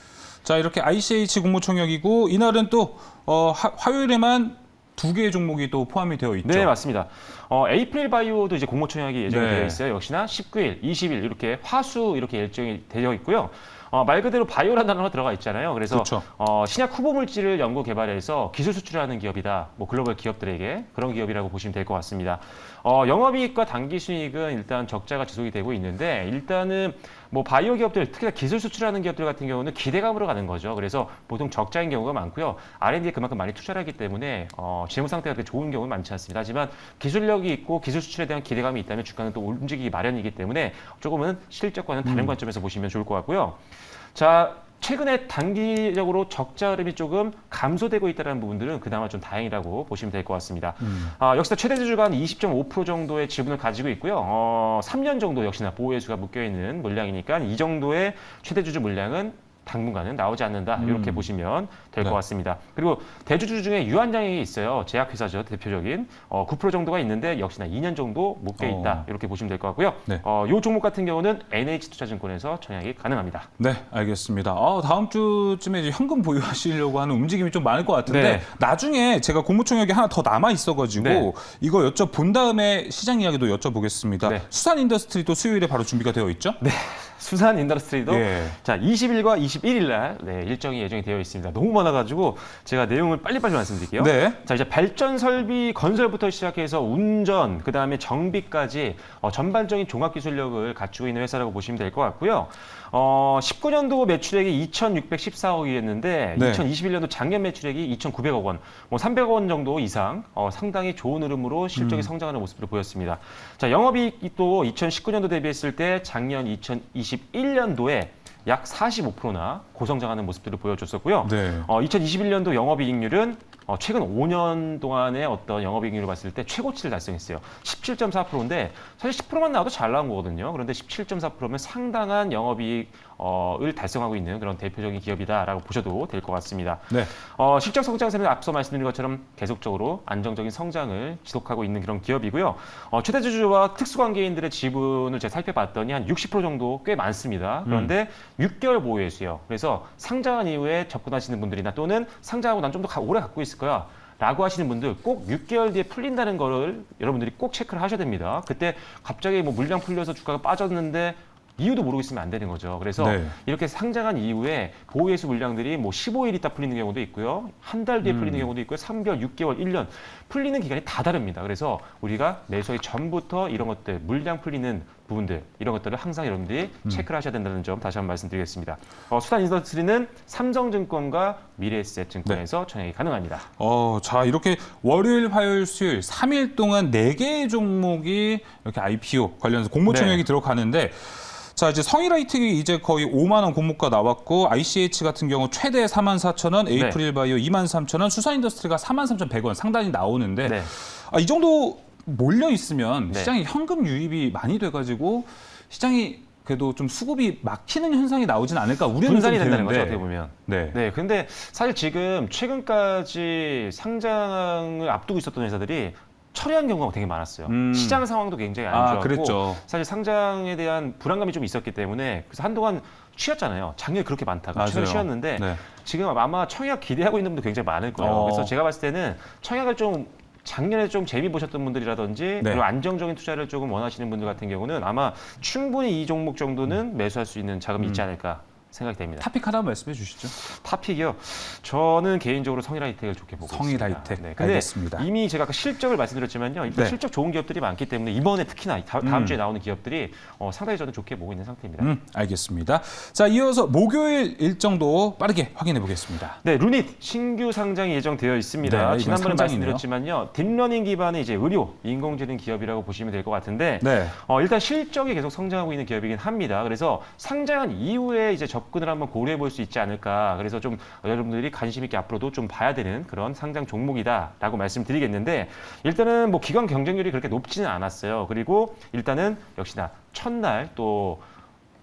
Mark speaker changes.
Speaker 1: 자 이렇게 ICH 공모청약이고 이날은 또 어, 하, 화요일에만 두 개의 종목이 또 포함이 되어 있죠.
Speaker 2: 네, 맞습니다. 어, 에이프릴 바이오도 이제 공모 청약이 예정이
Speaker 1: 네.
Speaker 2: 되어 있어요. 역시나 19일, 20일 이렇게 화수 이렇게 일정이 되어 있고요. 어, 말 그대로 바이오라는 단어가 들어가 있잖아요. 그래서
Speaker 1: 그렇죠.
Speaker 2: 어, 신약 후보 물질을 연구 개발해서 기술 수출하는 기업이다. 뭐 글로벌 기업들에게 그런 기업이라고 보시면 될 것 같습니다. 어, 영업이익과 당기 순이익은 일단 적자가 지속이 되고 있는데 일단은 뭐 바이오 기업들 특히나 기술 수출하는 기업들 같은 경우는 기대감으로 가는 거죠. 그래서 보통 적자인 경우가 많고요. R&D에 그만큼 많이 투자를 하기 때문에 어, 재무 상태가 그렇게 좋은 경우는 많지 않습니다. 하지만 기술력이 있고 기술 수출에 대한 기대감이 있다면 주가는 또 움직이기 마련이기 때문에 조금은 실적과는 다른 관점에서 보시면 좋을 것 같고요. 자, 최근에 단기적으로 적자 흐름이 조금 감소되고 있다는 부분들은 그나마 좀 다행이라고 보시면 될 것 같습니다. 아, 역시나 최대 주주가 한 20.5% 정도의 지분을 가지고 있고요. 어, 3년 정도 역시나 보호예수가 묶여 있는 물량이니까 이 정도의 최대 주주 물량은 당분간은 나오지 않는다. 이렇게
Speaker 1: 음.
Speaker 2: 보시면 될 것
Speaker 1: 네.
Speaker 2: 같습니다. 그리고 대주주 중에 유한장이 있어요. 제약회사죠. 대표적인 어, 9% 정도가 있는데 역시나 2년 정도 묶여 있다.
Speaker 1: 어.
Speaker 2: 이렇게 보시면 될 것 같고요.
Speaker 1: 네.
Speaker 2: 어, 요 종목 같은 경우는 NH투자증권에서 청약이 가능합니다.
Speaker 1: 네, 알겠습니다. 아, 다음 주쯤에 이제 현금 보유하시려고 하는 움직임이 좀 많을 것 같은데
Speaker 2: 네.
Speaker 1: 나중에 제가 공모청약이 하나 더 남아 있어가지고
Speaker 2: 네.
Speaker 1: 이거 여쭤본 다음에 시장 이야기도 여쭤보겠습니다.
Speaker 2: 네.
Speaker 1: 수산 인더스트리도 수요일에 바로 준비가 되어 있죠?
Speaker 2: 수산 인더스트리도
Speaker 1: 예.
Speaker 2: 자 20일과 21일 날 네, 일정이 예정이 되어 있습니다. 너무 많아가지고 제가 내용을 빨리빨리 말씀드릴게요.
Speaker 1: 네.
Speaker 2: 자 이제 발전 설비 건설부터 시작해서 운전 그 다음에 정비까지 어, 전반적인 종합 기술력을 갖추고 있는 회사라고 보시면 될 것 같고요. 어, 19년도 매출액이 2,614억이었는데
Speaker 1: 네.
Speaker 2: 2021년도 작년 매출액이 2,900억 원, 뭐 300억 원 정도 이상 어, 상당히 좋은 흐름으로 실적이 성장하는 모습을 보였습니다. 자 영업이익이 또 2019년도 대비했을 때 작년 2021년도에 약 45%나 고성장하는 모습들을 보여줬었고요.
Speaker 1: 네.
Speaker 2: 어, 2021년도 영업이익률은 어, 최근 5년 동안의 어떤 영업이익률을 봤을 때 최고치를 달성했어요. 17.4%인데 사실 10%만 나와도 잘 나온 거거든요. 그런데 17.4%면 상당한 영업이익 을 달성하고 있는 그런 대표적인 기업이다라고 보셔도 될 것 같습니다.
Speaker 1: 네.
Speaker 2: 어, 실적 성장세는 앞서 말씀드린 것처럼 계속적으로 안정적인 성장을 지속하고 있는 그런 기업이고요. 어, 최대 주주와 특수관계인들의 지분을 제가 살펴봤더니 한 60% 정도 꽤 많습니다. 그런데 6개월 보유예수요. 그래서 상장한 이후에 접근하시는 분들이나 또는 상장하고 난 좀 더 오래 갖고 있을 거야. 라고 하시는 분들 꼭 6개월 뒤에 풀린다는 거를 여러분들이 꼭 체크를 하셔야 됩니다. 그때 갑자기 뭐 물량 풀려서 주가가 빠졌는데 이유도 모르고 있으면 안 되는 거죠. 그래서
Speaker 1: 네.
Speaker 2: 이렇게 상장한 이후에 보유예수 물량들이 뭐 15일 있다 풀리는 경우도 있고요. 한 달 뒤에 풀리는 경우도 있고요. 3개월, 6개월, 1년 풀리는 기간이 다 다릅니다. 그래서 우리가 매수하기 전부터 이런 것들 물량 풀리는 부분들 이런 것들을 항상 여러분들이 체크를 하셔야 된다는 점 다시 한번 말씀드리겠습니다. 어, 수단 인더스트리는 삼성증권과 미래에셋증권에서 청약이 가능합니다.
Speaker 1: 어, 자, 이렇게 월요일, 화요일, 수요일 3일 동안 4개의 종목이 이렇게 IPO 관련해서 공모
Speaker 2: 네.
Speaker 1: 청약이 들어가는데 자, 이제 성일아이텍이 이제 거의 5만 원 공모가 나왔고 ICH 같은 경우 최대 4만 4천 원, 에이프릴 바이오 2만 3천 원, 수사인더스트리가 4만 3,100 원 상당히 나오는데
Speaker 2: 네.
Speaker 1: 아, 이 정도 몰려 있으면
Speaker 2: 네.
Speaker 1: 시장에 현금 유입이 많이 돼가지고 시장이 그래도 좀 수급이 막히는 현상이 나오진 않을까 우려는
Speaker 2: 분산이
Speaker 1: 좀
Speaker 2: 된다는 거죠. 어떻게 보면.
Speaker 1: 네.
Speaker 2: 네, 근데 사실 지금 최근까지 상장을 앞두고 있었던 회사들이 철회한 경우가 되게 많았어요.
Speaker 1: 음.
Speaker 2: 시장 상황도 굉장히 안
Speaker 1: 아,
Speaker 2: 좋았고
Speaker 1: 그랬죠.
Speaker 2: 사실 상장에 대한 불안감이 좀 있었기 때문에 그래서 한동안 쉬었잖아요. 작년에 그렇게 많다가
Speaker 1: 맞아요.
Speaker 2: 쉬었는데
Speaker 1: 네.
Speaker 2: 지금 아마 청약 기대하고 있는 분도 굉장히 많을 거예요.
Speaker 1: 어.
Speaker 2: 그래서 제가 봤을 때는 청약을 좀 작년에 좀 재미 보셨던 분들이라든지
Speaker 1: 네.
Speaker 2: 그리고 안정적인 투자를 조금 원하시는 분들 같은 경우는 아마 충분히 이 종목 정도는 매수할 수 있는 자금이 있지 않을까 생각이 됩니다.
Speaker 1: 타픽 하나 말씀해 주시죠.
Speaker 2: 탑픽이요. 저는 개인적으로 성일하이텍을 좋게 보고 있습니다.
Speaker 1: 성일하이텍.
Speaker 2: 네, 근데
Speaker 1: 알겠습니다.
Speaker 2: 이미 제가 아까 실적을 말씀드렸지만요. 일단
Speaker 1: 네.
Speaker 2: 실적 좋은 기업들이 많기 때문에 이번에 특히나 다, 다음
Speaker 1: 음.
Speaker 2: 주에 나오는 기업들이 어, 상당히 저는 좋게 보고 있는 상태입니다.
Speaker 1: 음, 알겠습니다. 자, 이어서 목요일 일정도 빠르게 확인해 보겠습니다.
Speaker 2: 네, 루닛 신규 상장이 예정되어 있습니다.
Speaker 1: 네,
Speaker 2: 지난번에
Speaker 1: 상장이네요.
Speaker 2: 말씀드렸지만요. 딥러닝 기반의 이제 의료, 인공지능 기업이라고 보시면 될 것 같은데
Speaker 1: 네.
Speaker 2: 어, 일단 실적이 계속 성장하고 있는 기업이긴 합니다. 그래서 상장한 이후에 이제 접 근을 한번 고려해 볼 수 있지 않을까. 그래서 좀 여러분들이 관심 있게 앞으로도 좀 봐야 되는 그런 상장 종목이다라고 말씀드리겠는데 일단은 뭐 기관 경쟁률이 그렇게 높지는 않았어요. 그리고 일단은 역시나 첫날 또